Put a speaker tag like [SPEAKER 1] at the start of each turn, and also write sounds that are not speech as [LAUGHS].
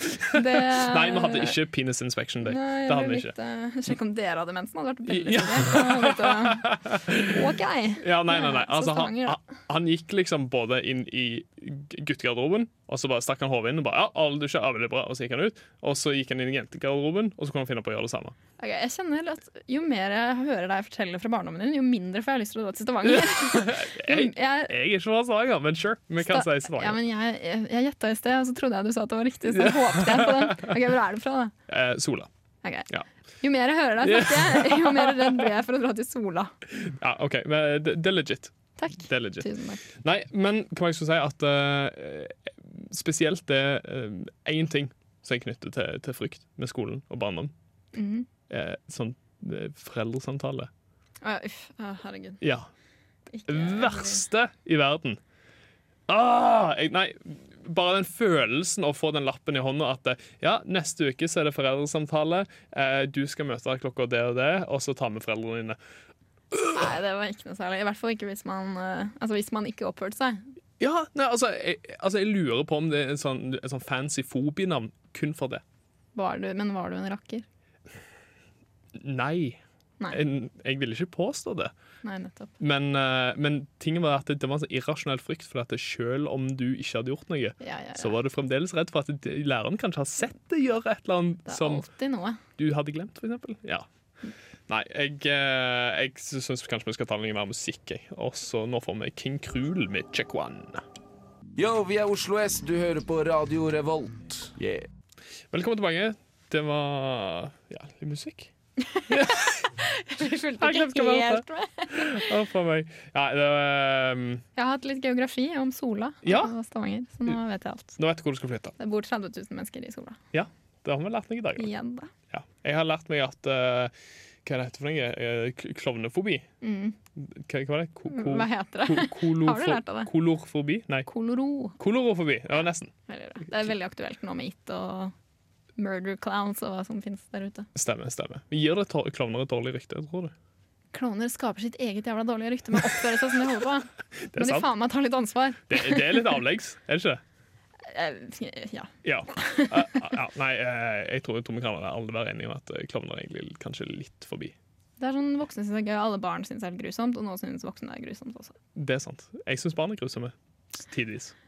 [SPEAKER 1] Det,
[SPEAKER 2] Nei, vi hadde ikke penis inspection day.
[SPEAKER 1] Nei,
[SPEAKER 2] Det hadde vi
[SPEAKER 1] jeg
[SPEAKER 2] ikke.
[SPEAKER 1] ble litt, eh, Sjekk om dere hadde mensen. Hadde vært veldig
[SPEAKER 2] Ja. [LAUGHS]
[SPEAKER 1] ja. OK.
[SPEAKER 2] Ja, nei, nei, nei.
[SPEAKER 1] Ja, så
[SPEAKER 2] Altså, han,
[SPEAKER 1] Stavanger, da.
[SPEAKER 2] han- han gikk liksom både inn i guttegarderoben, og så bare stakk han hodet inn og bare ja, alle dusja, ja, veldig bra, og så gikk han ut. Og så gikk han inn i jentegarderoben, og så kunne han finne på å gjøre det samme.
[SPEAKER 1] Ok, jeg kjenner at Jo mer jeg hører deg fortelle fra barndommen din, jo mindre får jeg lyst til å dra
[SPEAKER 2] [LAUGHS]
[SPEAKER 1] til Stavanger.
[SPEAKER 2] Jeg,
[SPEAKER 1] Jeg,
[SPEAKER 2] jeg er ikke fra Stavanger, men sure, vi kan si Stavanger.
[SPEAKER 1] Ja, men jeg, jeg, jeg gjetta i sted, og så trodde jeg du sa at det var riktig.
[SPEAKER 2] [LAUGHS]
[SPEAKER 1] Så håpte jeg på den. Ok, Hvor er du fra, da?
[SPEAKER 2] eh, Sola.
[SPEAKER 1] Ok.
[SPEAKER 2] Ja.
[SPEAKER 1] Jo mer jeg hører deg snakke, jo mer redd blir jeg for å dra til Sola.
[SPEAKER 2] Ja, OK. Men eh, det, det er legit.
[SPEAKER 1] Takk.
[SPEAKER 2] Det er legit.
[SPEAKER 1] Tusen takk.
[SPEAKER 2] Nei, men hva jeg skulle si at eh, Spesielt det eh, én ting som jeg knytter til, til frykt med skolen og barndom.
[SPEAKER 1] Mhm.
[SPEAKER 2] Eh, sånn eh, foreldresamtale.
[SPEAKER 1] Å, uff, Å, herregud.
[SPEAKER 2] Ja.
[SPEAKER 1] Ikke,
[SPEAKER 2] Verste i verden. Ah, jeg, nei, bare den følelsen å få den lappen i hånda at eh, ja, neste uke så er det foreldresamtale, eh, du skal møte deg klokka det og det, og så ta med foreldrene dine.
[SPEAKER 1] Nei, det var ikke noe særlig. I hvert fall ikke hvis man, eh, altså, hvis man ikke oppførte seg.
[SPEAKER 2] Ja, nei, altså, jeg, altså, jeg lurer på om det er en sånn, en sånn fancy fobienavn kun for det.
[SPEAKER 1] Var du, men var du en rakker?
[SPEAKER 2] Nei.
[SPEAKER 1] Nei.
[SPEAKER 2] En- Jeg ville ikke påstå det.
[SPEAKER 1] Nei, nettopp.
[SPEAKER 2] Men, eh, men tingen var at det, det var en sånn irrasjonell frykt, for at det, selv om du ikke hadde gjort noe,
[SPEAKER 1] Ja, ja, ja.
[SPEAKER 2] så var du fremdeles redd for at det, læreren kanskje har sett deg gjøre et eller annet
[SPEAKER 1] det er
[SPEAKER 2] som
[SPEAKER 1] alltid noe.
[SPEAKER 2] du hadde glemt, for eksempel. Ja. Nei, jeg, eh, jeg syns kanskje vi skal ta noe mer musikk. jeg. Og så nå får vi King Krul med Check One.
[SPEAKER 3] Yo, vi er Oslo S. Du hører på Radio Revolt. Yeah.
[SPEAKER 2] Velkommen tilbake. Det var ja, litt musikk.
[SPEAKER 1] [LAUGHS] Jeg fulgte
[SPEAKER 2] Jeg glemte
[SPEAKER 1] ikke
[SPEAKER 2] hva det var.
[SPEAKER 1] helt med.
[SPEAKER 2] Å, for meg. Ja, det var, ehm,
[SPEAKER 1] Jeg har hatt litt geografi om Sola
[SPEAKER 2] Ja.
[SPEAKER 1] og Stavanger, så nå vet jeg alt.
[SPEAKER 2] nå vet du hvor du skal flytte.
[SPEAKER 1] Det bor 30 000 mennesker i Sola.
[SPEAKER 2] Det har vi lært noe i dag. da.
[SPEAKER 1] Igjen, da.
[SPEAKER 2] Ja. Jeg har lært meg at eh, Hva er det heter for noe? Eh, k- Klovnefobi?
[SPEAKER 1] Mm.
[SPEAKER 2] Hva, hva var det? Ko, ko,
[SPEAKER 1] Hva heter
[SPEAKER 2] ko,
[SPEAKER 1] det?
[SPEAKER 2] kolofo-
[SPEAKER 1] Har du lært av det?
[SPEAKER 2] Kolorfobi? Nei,
[SPEAKER 1] [LAUGHS] Koloro.
[SPEAKER 2] kolorofobi. Ja, nesten.
[SPEAKER 1] Veldig bra. Det er veldig aktuelt nå med It og Murder Clowns og hva som finnes der ute.
[SPEAKER 2] Stemmer. stemmer. Gir det tor- klovner et dårlig rykte, tror du?
[SPEAKER 1] Klovner skaper sitt eget jævla dårlige rykte med å oppføre seg som de holder på.
[SPEAKER 2] [LAUGHS] Det er
[SPEAKER 1] Men de
[SPEAKER 2] sant.
[SPEAKER 1] faen meg tar litt ansvar.
[SPEAKER 2] Det, det [LAUGHS] er litt avleggs, er det ikke det?
[SPEAKER 1] Eh, Ja.
[SPEAKER 2] Ja. Eh, ja. Nei, eh, jeg tror, jeg tror vi kan være- alle være enige om at eh, klovner er egentlig kanskje litt forbi.
[SPEAKER 1] Det er sånn voksne syns det er gøy, alle barn syns det er helt grusomt, og nå syns voksne det er grusomt også.
[SPEAKER 2] Det er sant. Jeg syns barn er grusomme. Tidvis.